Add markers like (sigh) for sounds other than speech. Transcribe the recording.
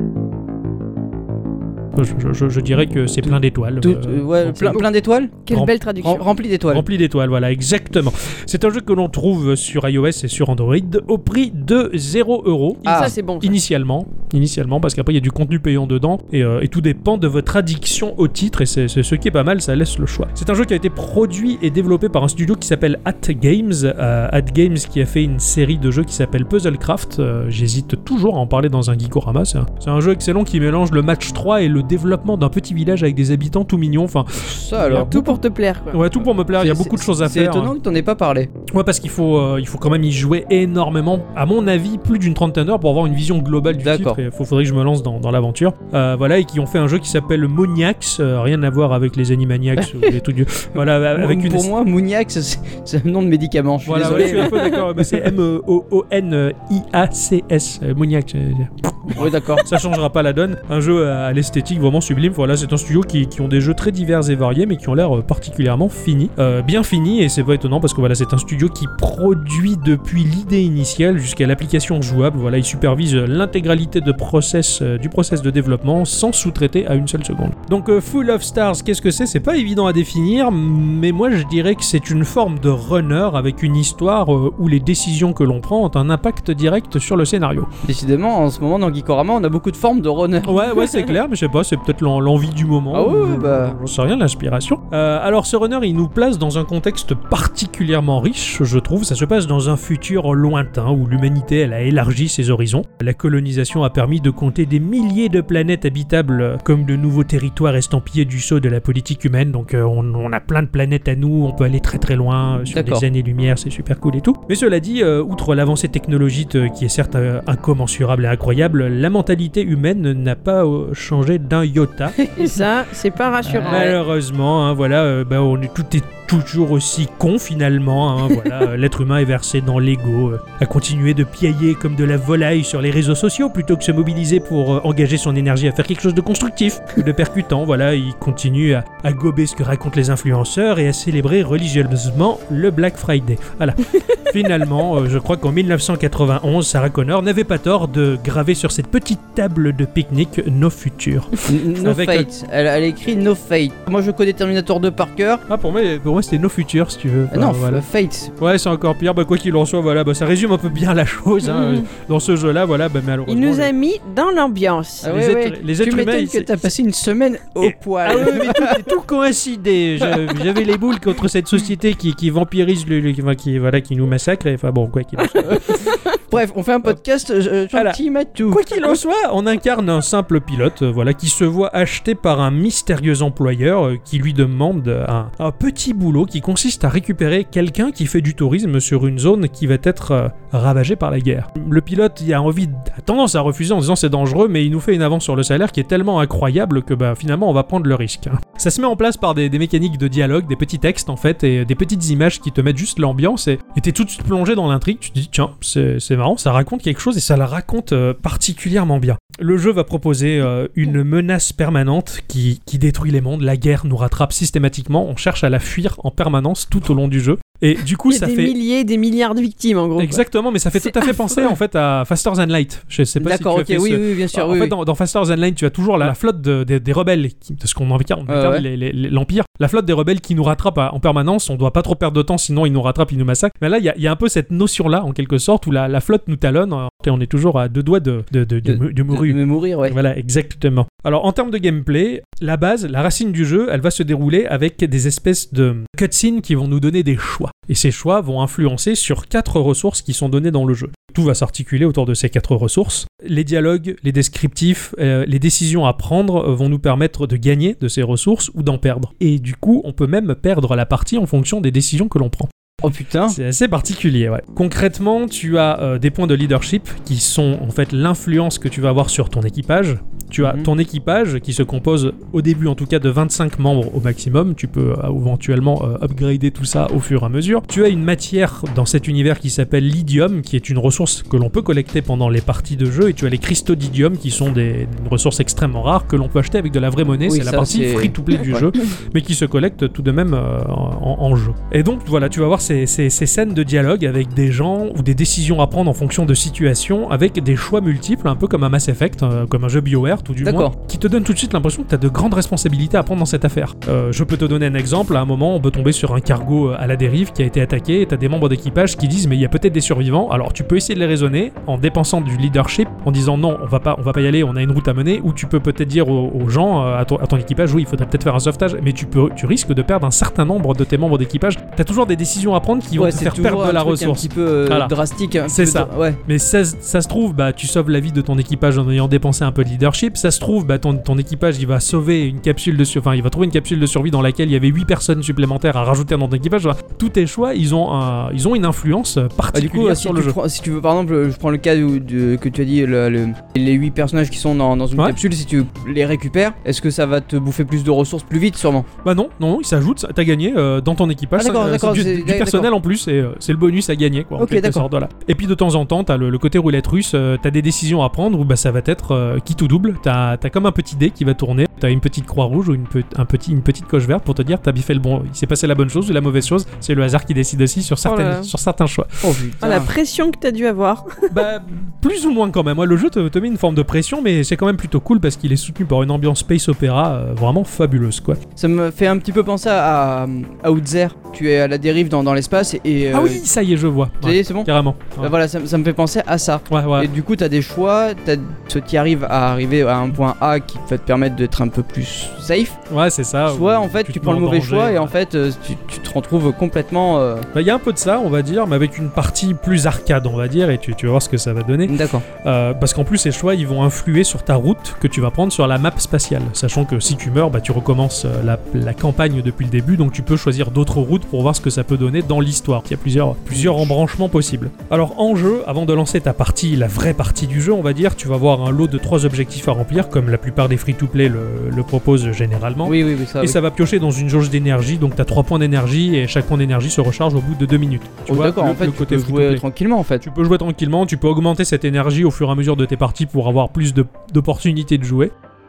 Je, je- je- je dirais que c'est plein d'étoiles. Tout- euh, euh, ouais, plein, plein d'étoiles Quelle Rem- belle traduction. Rem- Rempli d'étoiles. Rempli d'étoiles, voilà, exactement. C'est un jeu que l'on trouve sur iOS et sur Android au prix de 0 euros. Ah. Ça, c'est bon. ça. Initialement, initialement, parce qu'après il y a du contenu payant dedans et, euh, et tout dépend de votre addiction au titre et c'est c'est ce qui est pas mal, ça laisse le choix. C'est un jeu qui a été produit et développé par un studio qui s'appelle At Games, euh, At Games qui a fait une série de jeux qui s'appelle Puzzlecraft. euh, J'hésite toujours à en parler dans un Geekorama. C'est un, c'est un jeu excellent qui mélange le match 3 et le développement d'un petit village avec des habitants tout mignons. Enfin, Ça alors. Tout pour te plaire, quoi. ouais, tout pour me plaire. Il y a C'est- beaucoup de c'est- choses à faire. hein. C'est étonnant que t'en aies pas parlé. Ouais, parce qu'il faut, euh, il faut quand même y jouer énormément. À mon avis, plus d'une trentaine d'heures pour avoir une vision globale du D'accord. titre. Il faudrait que je me lance dans, dans l'aventure. Euh, voilà, et qui ont fait un jeu qui s'appelle Moniax. euh, rien à voir avec les (laughs) Animaniacs ou les trucs du. Voilà, avec une. Pour moi, Mouniac, c'est c'est un nom de médicament. Je suis Voilà, ouais, je désolé. suis un peu d'accord. mais C'est M-O-O-N-I-A-C-S. euh, Moniax. euh, Oui, d'accord. ça changera pas la donne. Un jeu à l'esthétique vraiment sublime. Voilà, c'est un studio qui, qui ont des jeux très divers et variés, mais qui ont l'air euh, particulièrement finis, Euh, bien finis. Et c'est pas étonnant parce que voilà, c'est un studio qui produit depuis l'idée initiale jusqu'à l'application jouable. Voilà, il supervise euh, l'intégralité de process euh, du process de développement sans sous-traiter à une seule seconde. Donc euh, Full of Stars, qu'est-ce que c'est C'est pas évident à définir, mais moi je dirais que c'est une forme de runner avec une histoire euh, où les décisions que l'on prend ont un impact direct sur le scénario. Décidément, en ce moment, dans Geekorama, on a beaucoup de formes de runner. Ouais, ouais, (laughs) c'est clair, mais je sais pas, c'est peut-être l'en- l'envie du moment. Ah ouais, ouais, Je- bah. J'en sais rien, l'inspiration. Euh, alors, ce runner, il nous place dans un contexte particulièrement riche, je trouve. Ça se passe dans un futur lointain où l'humanité, elle a élargi ses horizons. La colonisation a permis de compter des milliers de planètes habitables, euh, comme de nouveaux territoires estampillés du sceau de la politique humaine. Donc, euh, on, on a plein de planètes à nous, on peut aller très très loin, euh, sur D'accord. des années-lumière, c'est super cool et tout. Mais cela dit, euh, outre l'avancée technologique euh, qui est certes euh, incommensurable et incroyable, la mentalité humaine n'a pas euh, changé d'un iota. Et ça, c'est pas rassurant. Malheureusement, hein, voilà, euh, bah, on est tout est toujours aussi con finalement. hein, voilà, euh, l'être humain est versé dans l'ego, euh, à continuer de piailler comme de la volaille sur les réseaux sociaux plutôt que se mobiliser pour euh, engager son énergie à faire quelque chose de constructif, ou de percutant. Voilà, il continue à, à gober ce que racontent les influenceurs et à célébrer religieusement le Black Friday. Voilà. Finalement, euh, je crois qu'en 1991, Sarah Connor n'avait pas tort de graver sur cette petite table de pique-nique nos futurs. N- No Avec- Fate. Elle, elle écrit No Fate. Moi, je connais Terminator 2 par cœur. Ah, pour moi, pour moi c'était nos futurs, si tu veux. Ah non, Enfin, Bah, voilà. F- Fate. Ouais, c'est encore pire. Bah, quoi qu'il en soit, voilà, bah, ça résume un peu bien la chose. hein, Mhm. euh, Mm-hmm. Dans ce jeu-là, voilà, bah, malheureusement. Il nous le- a mis dans l'ambiance. Ah les ouais, êtres- ouais. les tu êtres humains, m'étonnes ils- que t'as passé une semaine au Et- poil. Ah oui, mais tout, c'est tout coïncidé. Je- J'avais les boules contre cette société qui, qui vampirise, le, le- enfin, qui, voilà, qui nous massacre. Et, enfin bon, quoi qu'il en soit. Bref, on fait un podcast euh, Voilà. gentil, Matou. Quoi qu'il en soit, on incarne un simple pilote, euh, voilà, qui se voit acheté par un mystérieux employeur euh, qui lui demande un, un petit boulot qui consiste à récupérer quelqu'un qui fait du tourisme sur une zone qui va être euh, ravagée par la guerre. Le pilote il a envie, a tendance à refuser en disant c'est dangereux, mais il nous fait une avance sur le salaire qui est tellement incroyable que bah, finalement on va prendre le risque. hein. Ça se met en place par des, des mécaniques de dialogue, des petits textes en fait, et des petites images qui te mettent juste l'ambiance. Et et t'es tout de suite plongé dans l'intrigue, tu te dis tiens, c'est c'est marrant, ça raconte quelque chose et ça la raconte euh, particulièrement bien. Le jeu va proposer euh, une menace permanente qui, qui détruit les mondes, la guerre nous rattrape systématiquement, on cherche à la fuir en permanence tout au long du jeu. Et du coup, Il y a ça des fait... milliers, des milliards de victimes, en gros. quoi. Exactement, mais ça fait C'est tout à fait penser en fait à Faster Than Light. Je sais pas si tu as D'accord, fait ok, oui, ce- oui, bien sûr. Bah, en oui, fait, oui. dans, dans Faster Than Light, tu as toujours la, la flotte de- des- des rebelles, qui, de ce qu'on en on Ah terme ouais. les- les- les- l'Empire, la flotte des rebelles qui nous rattrape à- en permanence, on doit pas trop perdre de temps, sinon ils nous rattrapent, ils nous massacrent. Mais là, il y, a- il y a un peu cette notion-là, en quelque sorte, où la, la flotte nous talonne, et on est toujours à deux doigts de, de, de- de- De- de- de De- de mourir. me mourir, ouais. Voilà, exactement. Alors en termes de gameplay, la base, la racine du jeu, elle va se dérouler avec des espèces de cutscenes qui vont nous donner des choix. Et ces choix vont influencer sur quatre ressources qui sont données dans le jeu. Tout va s'articuler autour de ces quatre ressources. Les dialogues, les descriptifs, euh, les décisions à prendre euh, vont nous permettre de gagner de ces ressources ou d'en perdre. Et du coup, on peut même perdre la partie en fonction des décisions que l'on prend. Oh putain. C'est assez particulier, ouais. Concrètement, tu as euh, des points de leadership qui sont en fait l'influence que tu vas avoir sur ton équipage. Tu as Mhm. ton équipage qui se compose au début en tout cas de 25 membres au maximum. Tu peux euh, éventuellement euh, upgrader tout ça au fur et à mesure. Tu as une matière dans cet univers qui s'appelle l'idium, qui est une ressource que l'on peut collecter pendant les parties de jeu. Et tu as les cristaux d'idium qui sont des, une ressource extrêmement rare que l'on peut acheter avec de la vraie monnaie. Oui, c'est la ça, partie c'est- free-to-play du Ouais. jeu mais qui se collectent tout de même euh, en, en jeu. Et donc voilà, tu vas voir ces, ces- ces scènes de dialogue avec des gens ou des décisions à prendre en fonction de situations, avec des choix multiples, un peu comme un Mass Effect, euh, comme un jeu BioWare tout du moins, D'accord. qui te donne tout de suite l'impression que tu as de grandes responsabilités à prendre dans cette affaire. Euh, je peux te donner un exemple, à un moment on peut tomber sur un cargo euh, à la dérive qui a été attaqué et tu as des membres d'équipage qui disent mais il y a peut-être des survivants, alors tu peux essayer de les raisonner en dépensant du leadership, en disant non on va pas, on va pas y aller, on a une route à mener, ou tu peux peut-être dire aux, aux gens, euh, à ton, à ton équipage, oui il faudrait peut-être faire un sauvetage, mais tu, peux, tu risques de perdre un certain nombre de tes membres d'équipage. Tu as toujours des décisions à prendre qui vont Ouais, te c'est faire toujours perdre de un la truc ressource. Un petit peu euh, Voilà. drastique. un petit C'est peu ça. dra- Ouais. Mais ça, ça se trouve, bah, tu sauves la vie de ton équipage en ayant dépensé un peu de leadership. Ça se trouve, bah, ton, ton équipage, il va sauver une capsule de survie. Enfin, il va trouver une capsule de survie dans laquelle il y avait 8 personnes supplémentaires à rajouter dans ton équipage. Voilà. Tous tes choix, ils ont, un, ils ont une influence Ah, du particulière coup, euh, si, sur tu le jeu. prends- si tu veux, par exemple, je prends le cas où- de- que tu as dit, le- le- les 8 personnages qui sont dans, dans une Ouais. capsule, si tu les récupères, est-ce que ça va te bouffer plus de ressources plus vite, sûrement Bah non, non, il s'ajoute. ça- T'as gagné euh, dans ton équipage. Ah, d'accord, ça- euh, d'accord, c'est c'est- du, du d'accord. personnel en plus. et, euh, C'est le bonus à gagner. Quoi, en Ok, quelque d'accord. sorte, voilà. Et puis de temps en temps, t'as le, le côté roulette russe. euh, t'as des décisions à prendre où bah, ça va être euh, quitte ou double. T'as as comme un petit dé qui va tourner. T'as une petite croix rouge ou une, pe- un petit, une petite coche verte pour te dire t'as fait le bon. Il s'est passé la bonne chose ou la mauvaise chose. C'est le hasard qui décide aussi sur, certaines- là là. sur certains (laughs) choix. Oh putain. Ah, la pression que t'as dû avoir. bah, plus ou moins quand même. Ouais, le jeu te, te met une forme de pression, mais c'est quand même plutôt cool parce qu'il est soutenu par une ambiance space opéra euh, vraiment fabuleuse. quoi. Ça me fait un petit peu penser à, à, Outzer. Tu es à la dérive dans, dans l'espace et. Ah euh, oui, ça y est, je vois. ça y Ouais, est, c'est bon carrément. Bah Ouais, Voilà, ça, ça me fait penser à ça. ouais, ouais. Et du coup, t'as des choix, t'as ceux qui arrivent à arriver à un point A qui va te permettre d'être un peu plus safe. Ouais, c'est ça. soit Ah, ou en fait, tu tu, te prends mets le en mauvais danger, choix et en ouais. fait, euh, tu, tu te retrouves complètement. euh, Bah, Il y a un peu de ça, on va dire, mais avec une partie plus arcade, on va dire, et tu, tu vas voir ce que ça va donner. D'accord. Euh, parce qu'en plus, ces choix, ils vont influer sur ta route que tu vas prendre sur la map spatiale. Sachant que si tu meurs, bah, tu recommences euh, la, la campagne depuis le début, donc tu peux choisir d'autres routes pour voir ce que ça peut donner dans l'histoire. Il y a plusieurs, plusieurs embranchements possibles. Alors, en jeu, avant de lancer ta partie, la vraie partie du jeu, on va dire, tu vas avoir un lot de trois objectifs à remplir, comme la plupart des free-to-play le, le proposent généralement. Oui, oui, oui, ça. Et oui. ça va piocher dans une jauge d'énergie, donc t'as 3 points d'énergie et chaque point d'énergie se recharge au bout de 2 minutes. Tu Oh, vois, D'accord, le- en fait, le tu côté peux free-to-play. jouer tranquillement en fait. Tu peux jouer tranquillement, tu peux augmenter cette énergie au fur et à mesure de tes parties pour avoir plus de- d'opportunités de jouer.